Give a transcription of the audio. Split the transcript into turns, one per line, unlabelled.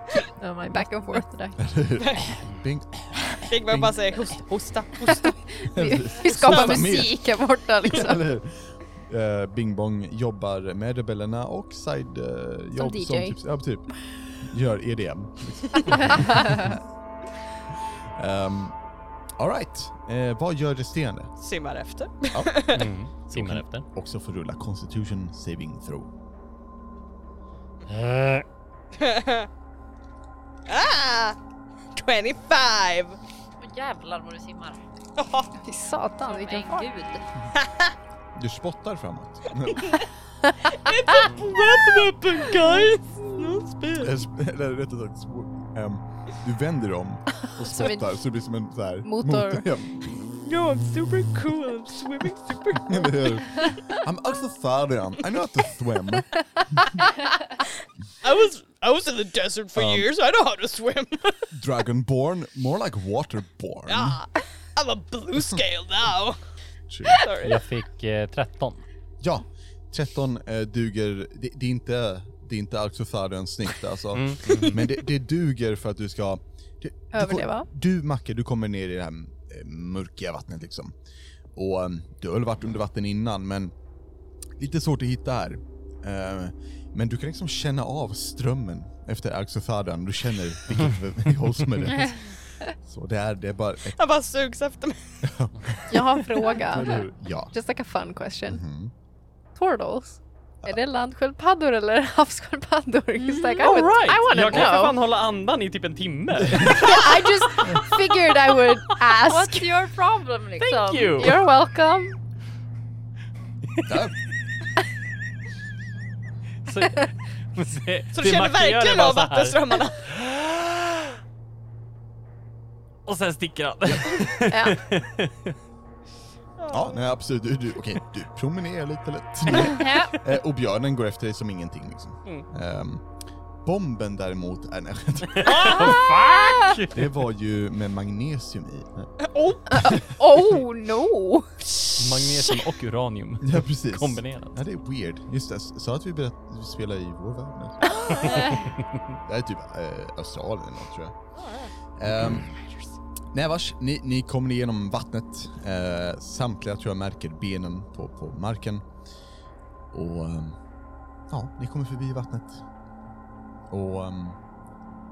oh my
Back and forth.
Där.
Bing.
Bing bong bara säger hosta, hosta, hosta.
Vi skapar musik här borta liksom.
Eller hur? eh, Bing Bong jobbar med rebellerna och side eh, jobb
DJ.
som typ, ja, typ gör EDM. liksom. um, Alright, eh, vad gör resterande?
Simmar efter.
Mm. Simmar efter.
Också får rulla Constitution Saving Throw.
ah! 25!
Åh jävlar vad du simmar.
Fy satan vilken
Men
fart.
gud.
Du spottar framåt.
Weapon guys! No spel.
Eller Eh, eller rättare sagt, spo- ehm, du vänder om och
Som en-
spottar så det blir som en så här
Motor.
ja.
No, I'm super cool, I'm swimming super cool.
Eller hur? I'm Alcazarian, I know how to swim.
I was, I was in the desert for
Um.
years, I know how to swim.
Dragonborn, more like waterborn.
ah, I'm a blue scale now.
Shit.
Sorry.
Jag fick eh, 13.
Ja, 13 eh, duger, det, det är inte, det är inte Alcazarians snitt alltså. Men det, det duger för att du ska... Du,
Överleva.
Du, får- du Macke, du kommer ner i det här eh, mörkiga vattnet liksom. Och eh, du har väl varit under vatten innan men lite svårt att hitta här. Eh, Men du kan liksom känna av strömmen efter Alcazarian, du känner vilket håll som är rätt. Så det är, det är bara...
Han bara sugs efter mig.
Jag har en fråga.
Eller hur? Ja.
Just like a fun question.
Mhm.
Turtles? Är det landsköldpaddor eller havssköldpaddor? Just like, I, would,
Alright!
I wanna
Jag kan för
know.
fan hålla andan i typ en timme.
I just figured I would ask.
What's your problem liksom?
Thank you!
You're welcome.
Där.
Så,
Så du känner verkligen av vattenströmmarna.
Och sen sticker han.
Ja.
Ja, nej absolut. Du, du, okej, du promenerar lite lätt.
Ja.
Eh, och björnen går efter dig som ingenting liksom. Ehm, bomben däremot, är, nej,
Fuck!
det var ju med magnesium i.
Oh no!
Magnesium och uranium
Ja precis.
kombinerat.
Ja det är weird. Just det, s- sa att vi berätt, vi spelar i vår värld nu? det är typ eh, Australien eller något, tror jag. Ehm, nej vars, ni, ni kommer igenom vattnet. Eh, samtliga tror jag märker benen på, på marken. Och ehm, ja, ni kommer förbi vattnet. Och ehm,